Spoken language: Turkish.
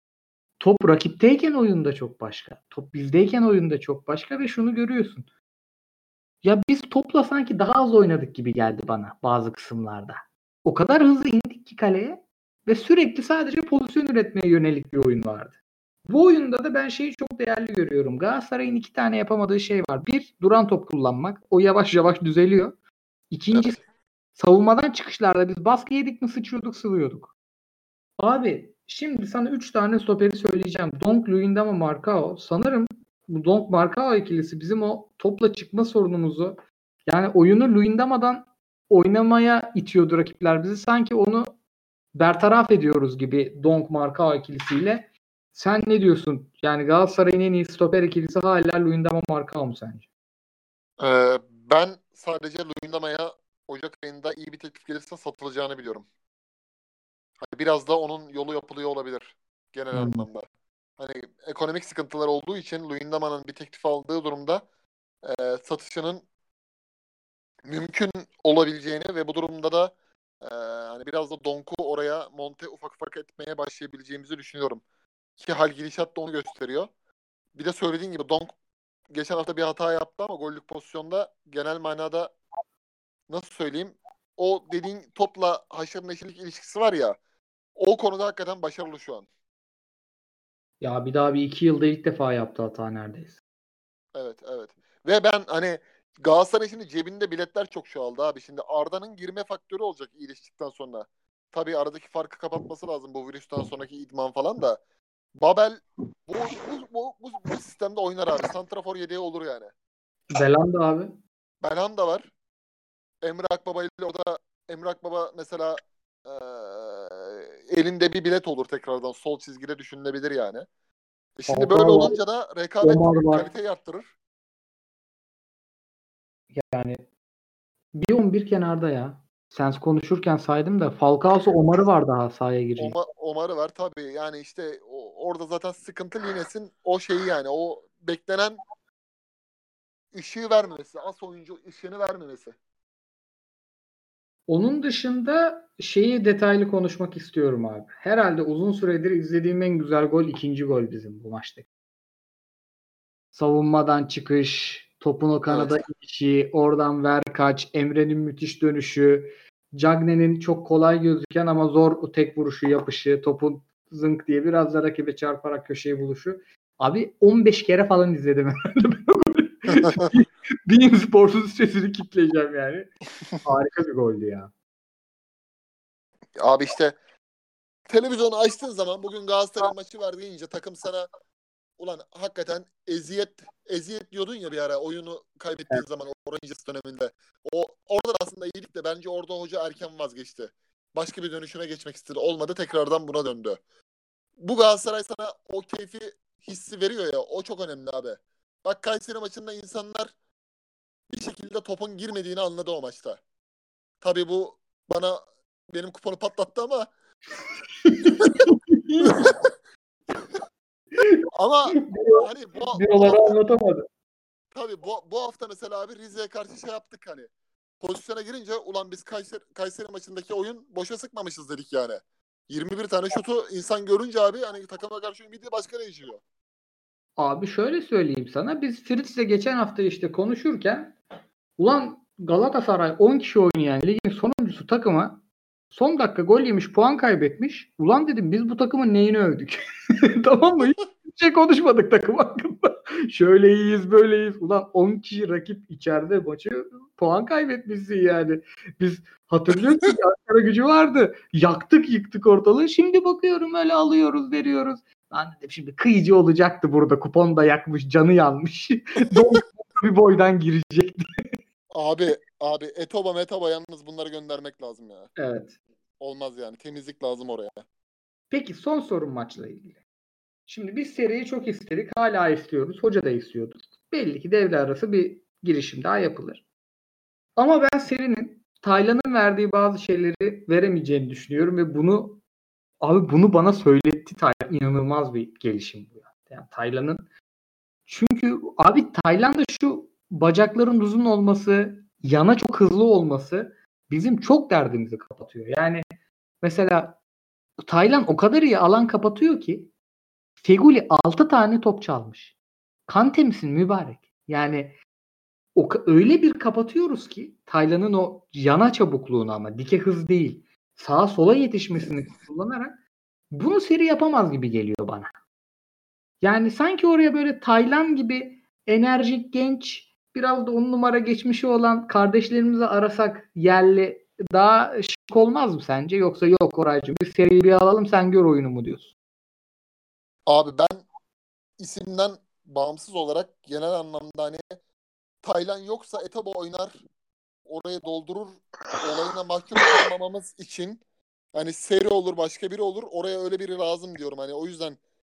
Top rakipteyken oyunda çok başka. Top bizdeyken oyunda çok başka ve şunu görüyorsun. Ya biz topla sanki daha az oynadık gibi geldi bana bazı kısımlarda. O kadar hızlı indik ki kaleye ve sürekli sadece pozisyon üretmeye yönelik bir oyun vardı. Bu oyunda da ben şeyi çok değerli görüyorum. Galatasaray'ın iki tane yapamadığı şey var. Bir, duran top kullanmak. O yavaş yavaş düzeliyor. İkinci, savunmadan çıkışlarda biz baskı yedik mi sıçıyorduk sıvıyorduk. Abi şimdi sana üç tane stoperi söyleyeceğim. Donk, Luyendama, Marcao. Sanırım bu Donk Marcao ikilisi bizim o topla çıkma sorunumuzu yani oyunu Luyendama'dan oynamaya itiyordu rakipler bizi. Sanki onu bertaraf ediyoruz gibi Donk Marcao ikilisiyle. Sen ne diyorsun? Yani Galatasaray'ın en iyi stoper ikilisi hala Luyendama Marcao mu sence? Ee, ben sadece Luyendama'ya Ocak ayında iyi bir teklif gelirse satılacağını biliyorum. Hani biraz da onun yolu yapılıyor olabilir genel Hmm. anlamda. Hani ekonomik sıkıntılar olduğu için Luyendama'nın bir teklif aldığı durumda e, satışının mümkün olabileceğini ve bu durumda da e, hani biraz da Donk'u oraya monte ufak ufak etmeye başlayabileceğimizi düşünüyorum. Ki hal gidişat da onu gösteriyor. Bir de söylediğin gibi Donk geçen hafta bir hata yaptı ama gollük pozisyonda genel manada nasıl söyleyeyim o dediğin topla haşır neşirlik ilişkisi var ya o konuda hakikaten başarılı şu an. Ya bir daha bir iki yılda ilk defa yaptı hata neredeyse. Evet evet. Ve ben hani Galatasaray şimdi cebinde biletler çok çoğaldı abi. Şimdi Arda'nın girme faktörü olacak iyileştikten sonra. Tabii aradaki farkı kapatması lazım bu virüsten sonraki idman falan da. Babel bu, bu, bu, bu, bu sistemde oynar abi. Santrafor yedeği olur yani. Belanda abi. Belhanda var. Emre Akbaba ile o da Emre Akbaba mesela eee, elinde bir bilet olur tekrardan. Sol çizgide düşünülebilir yani. E şimdi Hakan böyle olunca da rekabet var. kaliteyi arttırır. Yani bir 11 kenarda ya. Sen konuşurken saydım da Falcao'su Omar'ı var daha sahaya girecek. Oma, Omar'ı var tabii. Yani işte o- orada zaten sıkıntı Lines'in o şeyi yani o beklenen ışığı vermemesi. As oyuncu ışığını vermemesi. Onun dışında şeyi detaylı konuşmak istiyorum abi. Herhalde uzun süredir izlediğim en güzel gol ikinci gol bizim bu maçtaki. Savunmadan çıkış, topun o kanada inişi, oradan ver kaç, Emre'nin müthiş dönüşü, Cagne'nin çok kolay gözüken ama zor o tek vuruşu yapışı, topun zınk diye biraz da rakibe çarparak köşeyi buluşu. Abi 15 kere falan izledim herhalde. Bein Sports'un sitesini kitleyeceğim yani. Harika bir goldü ya. Abi işte televizyonu açtığın zaman bugün Galatasaray maçı var deyince takım sana ulan hakikaten eziyet eziyet diyordun ya bir ara oyunu kaybettiğin zaman o Rangers döneminde. O orada da aslında iyiydik de bence orada hoca erken vazgeçti. Başka bir dönüşüme geçmek istedi. Olmadı tekrardan buna döndü. Bu Galatasaray sana o keyfi hissi veriyor ya. O çok önemli abi. Bak Kayseri maçında insanlar bir şekilde topun girmediğini anladı o maçta. Tabii bu bana benim kuponu patlattı ama ama hani bu, Bir bu anlatamadı. tabii bu, bu hafta mesela abi Rize'ye karşı şey yaptık hani. Pozisyona girince ulan biz Kayseri, Kayseri maçındaki oyun boşa sıkmamışız dedik yani. 21 tane şutu insan görünce abi hani takıma karşı ümidi başka değişiyor. Abi şöyle söyleyeyim sana. Biz Fritz'le geçen hafta işte konuşurken ulan Galatasaray 10 kişi oynayan ligin sonuncusu takıma son dakika gol yemiş puan kaybetmiş. Ulan dedim biz bu takımın neyini övdük? tamam mı? Hiçbir şey konuşmadık takım hakkında. Şöyle iyiyiz böyleyiz. Ulan 10 kişi rakip içeride maçı puan kaybetmişsin yani. Biz hatırlıyorsun ki Ankara gücü vardı. Yaktık yıktık ortalığı. Şimdi bakıyorum öyle alıyoruz veriyoruz. Lan dedim şimdi kıyıcı olacaktı burada. Kupon da yakmış canı yanmış. bir boydan girecekti. Abi abi Etoba Metoba yalnız bunları göndermek lazım ya. Evet. Olmaz yani. Temizlik lazım oraya. Peki son sorun maçla ilgili. Şimdi biz seriyi çok istedik. Hala istiyoruz. Hoca da istiyordu. Belli ki devre arası bir girişim daha yapılır. Ama ben serinin Taylan'ın verdiği bazı şeyleri veremeyeceğini düşünüyorum ve bunu abi bunu bana söyletti Taylan. İnanılmaz bir gelişim bu. Yani Taylan'ın çünkü abi Tayland'da şu bacakların uzun olması, yana çok hızlı olması bizim çok derdimizi kapatıyor. Yani mesela Taylan o kadar iyi alan kapatıyor ki Feguli 6 tane top çalmış. Kante misin mübarek? Yani o öyle bir kapatıyoruz ki Taylan'ın o yana çabukluğunu ama dike hız değil sağa sola yetişmesini kullanarak bunu seri yapamaz gibi geliyor bana. Yani sanki oraya böyle Taylan gibi enerjik genç biraz da on numara geçmişi olan kardeşlerimizi arasak yerli daha şık olmaz mı sence? Yoksa yok Oraycığım bir seriyi bir alalım sen gör oyunu mu diyorsun? Abi ben isimden bağımsız olarak genel anlamda hani Taylan yoksa Etaba oynar orayı doldurur olayına mahkum olmamamız için hani seri olur başka biri olur oraya öyle biri lazım diyorum hani o yüzden